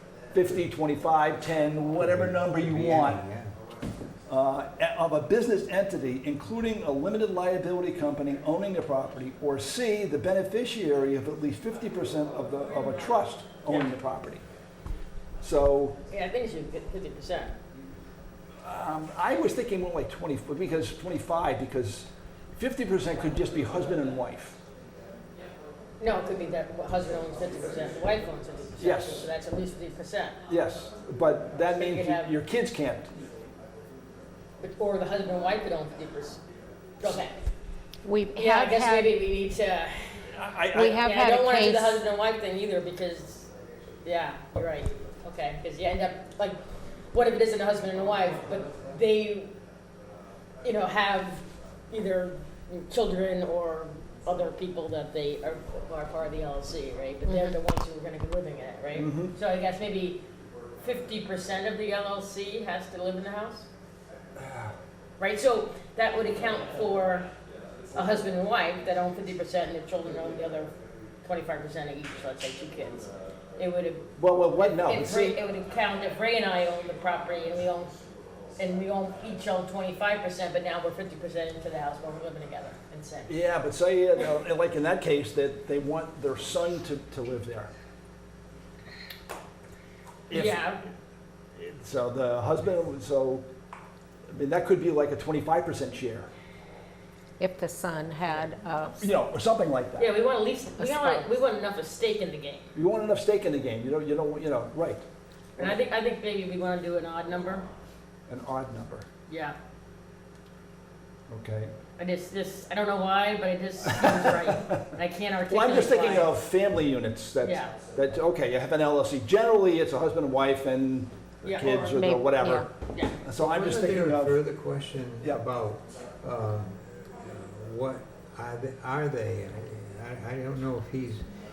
50, 25, 10, whatever number you want, uh, of a business entity, including a limited liability company owning the property, or C, the beneficiary of at least 50% of the, of a trust owning the property. So Yeah, I think it should be fifty percent. um, I was thinking more like 20, because 25, because 50% could just be husband and wife. No, it could be that husband owns fifty percent, the wife owns fifty percent. Yes. So that's at least fifty percent. Yes, but that So you means could have- your kids can't. But, or the husband and wife could own fifty percent. Okay. We Yeah, I have guess had, maybe we need to, I- I- we have yeah, I had don't a wanna do the case, husband and wife thing either because, yeah, you're right. Okay, because you end up, like, what if it isn't a husband and a wife, but they, you know, have either children or other people that they are, are part of the LLC, right? But Mm-hmm. they're the ones who are gonna be living in it, right? Mhm. So I guess maybe fifty percent of the LLC has to live in the house? Right, so that would account for a husband and wife that own fifty percent and their children own the other twenty-five percent of each, let's say two kids. It would have, Well, well, what, no. if Ray, it would account if Ray and I own the property and we own, and we own, each own twenty-five percent, but now we're fifty percent into the house while we're living together and saying, Yeah, but say, you know, and like in that case, that they want their son to, to live there. If- yeah, So the husband, would- so, I mean, that could be like a twenty-five percent share, if the son had, uh, you know, or something like that. yeah, we want at least, we A want, spouse. we want enough of stake in the game. You want enough stake in the game, you don't, you don't, you know, right, And I think, I think maybe we wanna do an odd number, an odd number, yeah. okay? I just, this, I don't know why, but it just seems right. I can't articulate Well, I'm just thinking why. of family units Yeah. that, that, okay, you have an LLC, generally, it's a husband and wife and the Yeah, kids or or the may- whatever. Yeah. So I'm just thinking Wasn't there of, a further question Yeah. about, um, what are they, are they? I, I don't know if he's